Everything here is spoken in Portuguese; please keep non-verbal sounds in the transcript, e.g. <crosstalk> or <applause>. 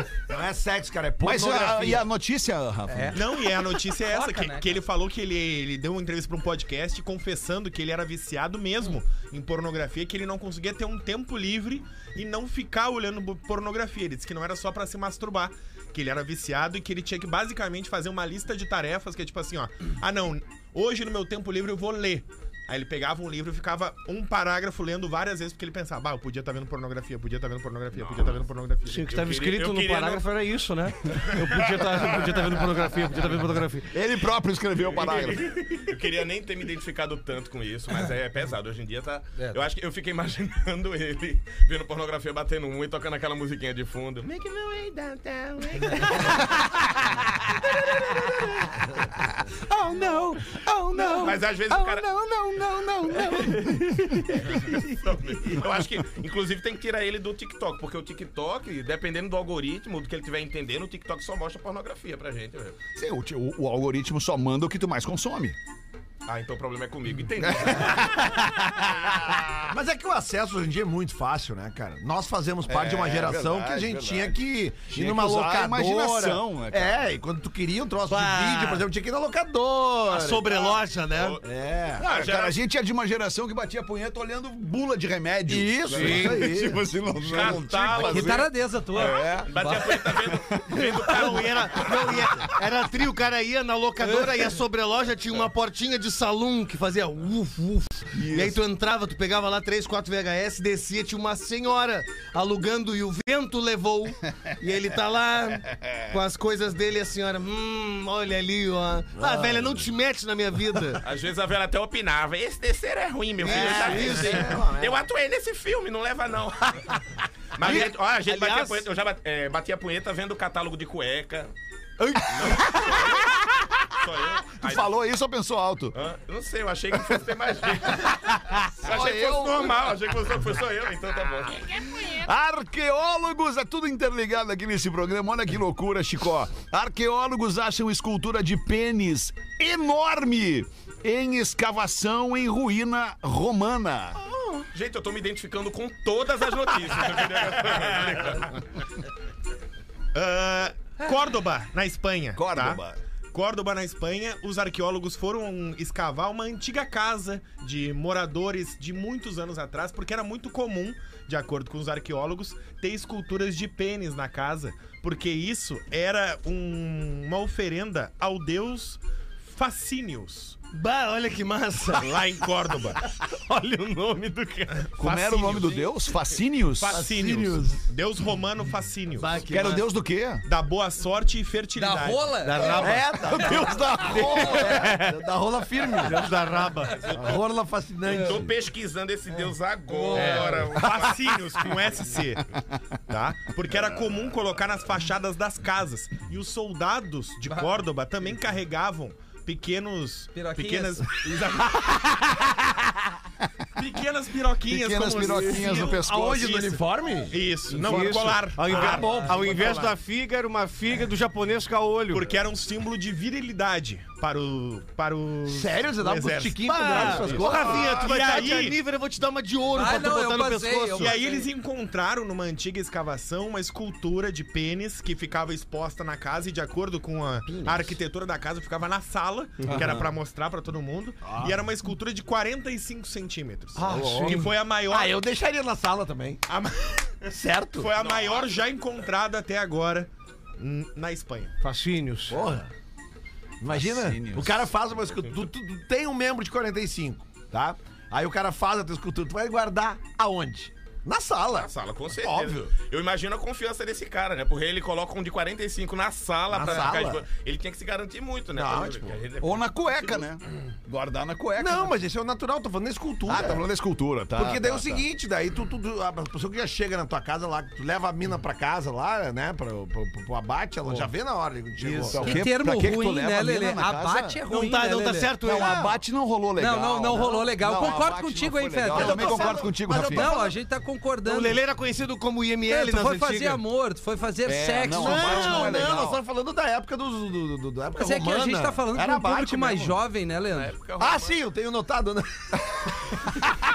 Não é sexo, cara, é Mas a, e pornografia. a notícia, Rafa? É. Não, e a notícia é essa, Foca, que, né, que ele falou que ele, ele deu uma entrevista pra um podcast confessando que ele era viciado mesmo em pornografia, que ele não conseguia ter um tempo livre e não ficar olhando bo- pornografia. Ele disse que não era só pra se masturbar, que ele era viciado e que ele tinha que basicamente fazer uma lista de tarefas que é tipo assim, ó, ah não, hoje no meu tempo livre eu vou ler. Aí ele pegava um livro e ficava um parágrafo lendo várias vezes, porque ele pensava, bah, eu podia estar vendo pornografia, podia estar vendo pornografia, podia estar vendo pornografia. O que estava queria- eu escrito no queria <laughs> parágrafo era isso, né? Eu podia estar vendo pornografia, podia estar vendo pornografia. Ele próprio escreveu o parágrafo. Eu queria nem ter me identificado tanto com isso, mas é pesado. Hoje em dia tá. Eu acho que eu fiquei imaginando <laughs> ele vendo pornografia batendo um e tocando aquela musiquinha de fundo. Make my way downtown. make- Oh, não! Oh, não, não. Mas às vezes o Oh, cara- Não, não, não, não, não. <laughs> Eu acho que, inclusive, tem que tirar ele do TikTok, porque o TikTok, dependendo do algoritmo, do que ele estiver entendendo, o TikTok só mostra pornografia pra gente, velho. Sim, o, ti- o- o algoritmo só manda o que tu mais consome. Ah, então o problema é comigo. <laughs> Entendi. Mas é que o acesso hoje em dia é muito fácil, né, cara? Nós fazemos parte de uma É, geração verdade, que a gente verdade. tinha que Tinha ir numa que usar a locadora. imaginação, né, cara? É, e quando tu queria um troço Bah. de vídeo, por exemplo, tinha que ir na locadora. Sobreloja, né? É. Ah, já- cara, a gente é de uma geração que batia punheta olhando bula de remédio. Isso, isso aí. tipo assim, não, não, é não tá tinha Que taradeza tua. É. Bater a punheta vendo, vendo o Não, e era, não, e era, era trio, o cara ia na locadora e a sobreloja tinha uma portinha de salão que fazia uf, uf. E aí tu entrava, tu pegava lá 3, 4 VHS, descia, tinha uma senhora alugando e o vento levou. E ele tá lá com as coisas dele e a senhora, hum, olha ali, ó. Ah, velha, não te mete na minha vida. Às vezes a Vera até opinava, esse terceiro é ruim, meu filho. É, tá isso, dizendo. é, mano, é. Eu atuei nesse filme, não leva <laughs> não. Mas, gente, ó, a gente batia a aliás- punheta, eu já bati, é, bati a punheta vendo o catálogo de cueca. Não, só eu. Tu Aí- falou isso ou pensou alto? Hã? Eu não sei, eu achei que fosse ter mais <laughs> gente. Eu achei que fosse normal, achei que fosse, foi só eu, então tá bom. Arqueólogos, é tudo interligado aqui nesse programa. Olha que loucura, Chicó. Arqueólogos acham escultura de pênis enorme em escavação em ruína romana. Gente, eu tô me identificando com todas as notícias. entendeu? Ah, Córdoba, na Espanha. tá? Córdoba. Córdoba, na Espanha, os arqueólogos foram escavar uma antiga casa de moradores de muitos anos atrás, porque era muito comum, de acordo com os arqueólogos, ter esculturas de pênis na casa, porque isso era um- uma oferenda ao deus Facínios, Bah, olha que massa. lá <laughs> em Córdoba. Olha o nome do cara. Como era o nome do deus? Fascínios? Facínios. Deus romano Facínios. Bah, que Que era o massa. deus do quê? Da boa sorte e Da fertilidade. rola? É, da, Deus da rola, é, da rola firme. Deus da raba. Da rola <laughs> fascinante. Tô pesquisando esse deus É. agora. Fascínios com SC, tá? Porque era comum colocar nas fachadas das casas. E os soldados de Córdoba também carregavam pequenos Piroquinhas. pequenas <laughs> pequenas piroquinhas Pequenas como piroquinhas no pescoço. Aonde? No Isso. uniforme? Isso, não no colar. Ao invés, Ah, bom. ao invés da figa, era uma figa do japonês caolho. Porque era um símbolo de virilidade para o para o Sério, você dava o uns exército. Ah, tiquinhos pendurados suas Ô, coisas? Rafinha, tu vai E estar aí? de aníver, eu vou te dar uma de ouro Ah, pra tu não, botar eu no passei, pescoço. Então, E aí eles encontraram numa antiga escavação uma escultura de pênis que ficava exposta na casa e de acordo com a, a arquitetura da casa ficava na sala, que era pra mostrar pra todo mundo, e era uma escultura de 45 centímetros. que foi a maior Ah, eu deixaria na sala também. a ma- Ah, <laughs> Certo? foi a maior já encontrada até agora hum, na Espanha. Fascínios. Porra. Imagina, o cara faz uma escultura. Tu, tu- tu tem um membro de 45, tá? Aí o cara faz a tua escultura. Tu vai guardar aonde? Na sala. Na sala, com certeza. Óbvio. Eu imagino a confiança desse cara, né? Porque ele coloca um de 45 na sala Na pra sala? ficar de- Ele tinha que se garantir muito, né? Não, Pra- tipo, que a gente- Ou na cueca, né? Guardar na cueca. Não, mas esse é o natural, tô falando da escultura. Ah, tá falando da escultura, tá? Porque daí é tá, o seguinte, daí tu, tu- tu- a pessoa que já chega na tua casa lá, tu leva a mina pra casa lá, né, pro, pro, pro- pro abate, ela já vê na hora que chegou. Isso. Que Pra quê? termo Pra que que tu ruim, leva né, a mina Lelê? na casa? Abate é Não ruim, tá- né, não tá Lelê? certo, Não, hein? o abate não rolou legal. né? Não, não, não rolou legal. Não, Concordo abate contigo, não foi hein, legal. Fetter? Eu também concordo contigo, mas eu Rafinha. Não, a gente tá O concordando. Lele era conhecido como É, IML tu nas foi antigas. fazer amor, tu foi fazer É, sexo. não, Não, abate não, não é legal. nós estamos falando da época dos- do, do- da época Mas é que romana. a gente tá falando Era com um público abate mais mesmo. jovem, né, É. Leandro? Ah, sim, eu tenho notado, né?